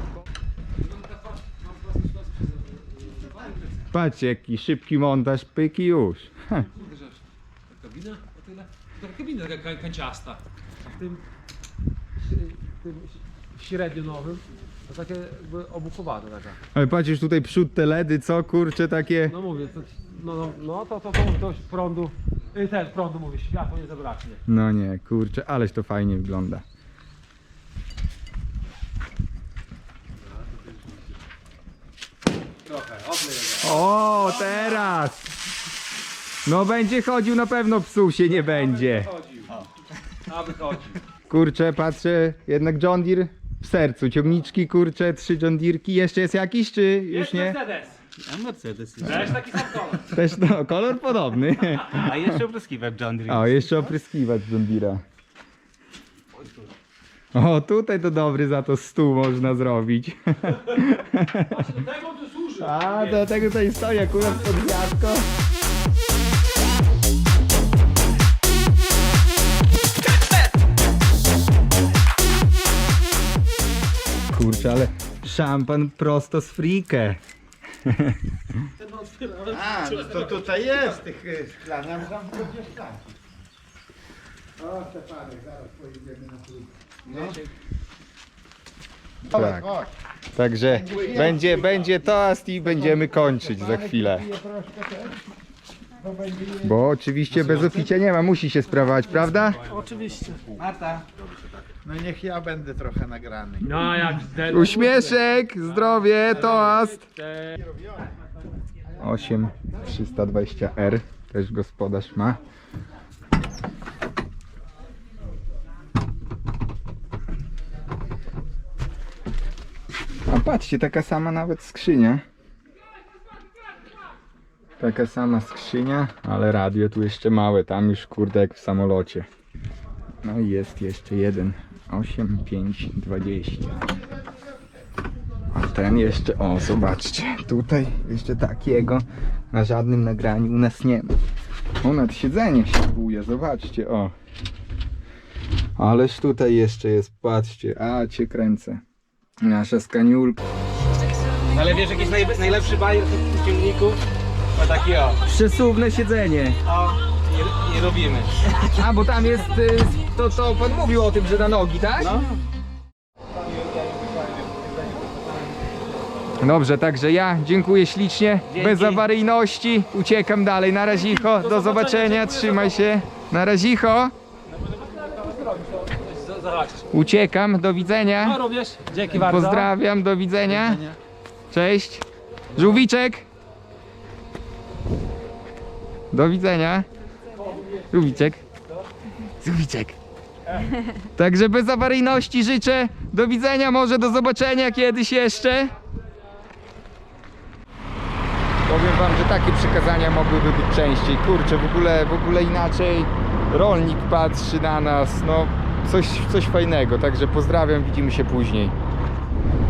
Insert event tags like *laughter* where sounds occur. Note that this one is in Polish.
Patrzcie, jaki szybki montaż, pyk i już. *laughs* Taka kabina taka ka- kanciasta. A w tym, w tym średnio nowym to takie jakby obuchowane taka. Ale patrzysz tutaj przód te LEDy, co kurcze takie. No mówię, to, no, no, no to, to, to, to prądu, y, ten prądu mówię, światło nie zabraknie. No nie, kurczę, ależ to fajnie wygląda. O, teraz! No będzie chodził, na pewno psuł się nie będzie. A wychodzi. Kurczę, patrzę, jednak John Deere w sercu. Ciągniczki, kurczę, trzy John Deerki. Jeszcze jest jakiś, czy już Jest nie? Mercedes. A Mercedes. Też taki sam kolor. Też no, kolor podobny. A jeszcze opryskiwacz John Deere. O, jeszcze opryskiwacz John Deere'a. O, tutaj to dobry za to stół można zrobić. Właśnie do tego to służy. A, do tego tutaj stoi akurat pod gwiazdko. Kurczę, ale szampan prosto z frikę. A, no to tutaj jest tych y, szklanek, tam będzie szklanki. O, Stefanek, zaraz pojedziemy na próbę. No. Tak. Także będzie, będzie toast i będziemy kończyć za chwilę. Bo oczywiście bez opicia nie ma, musi się sprawować, prawda? Marta. No niech ja będę trochę nagrany. No jak *laughs* ten. Uśmieszek, zdrowie, toast. 8320R też gospodarz ma. A patrzcie, taka sama nawet skrzynia. Taka sama skrzynia, ale radio tu jeszcze małe, tam już kurde jak w samolocie. No i jest jeszcze jeden. 8520. A ten jeszcze, o zobaczcie, tutaj jeszcze takiego na żadnym nagraniu u nas nie ma. O, nad siedzenie się buje, zobaczcie, o. Ależ tutaj jeszcze jest, patrzcie, a cię kręcę. Nasza skaniulka. Ale wiesz, jakiś naj, najlepszy bajer w tym takie o. Przesuwne siedzenie. O, nie, nie robimy. *laughs* A, bo tam jest, y, to, to pan mówił o tym, że na nogi, tak? No. Dobrze, także ja dziękuję ślicznie. Bez awaryjności. Uciekam dalej. Na razicho. Do zobaczenia. Trzymaj się. Na razicho. Uciekam. Do No widzenia. również. Dzięki bardzo. Pozdrawiam. Do widzenia. Cześć. Żółwiczek. Do widzenia. Żółwiczek. Żółwiczek. Także bez awaryjności życzę. Do widzenia, może do zobaczenia kiedyś jeszcze. Powiem wam, że takie przekazania mogłyby być częściej. Kurczę, w ogóle, w ogóle inaczej rolnik patrzy na nas. No, coś, coś fajnego. Także pozdrawiam, widzimy się później.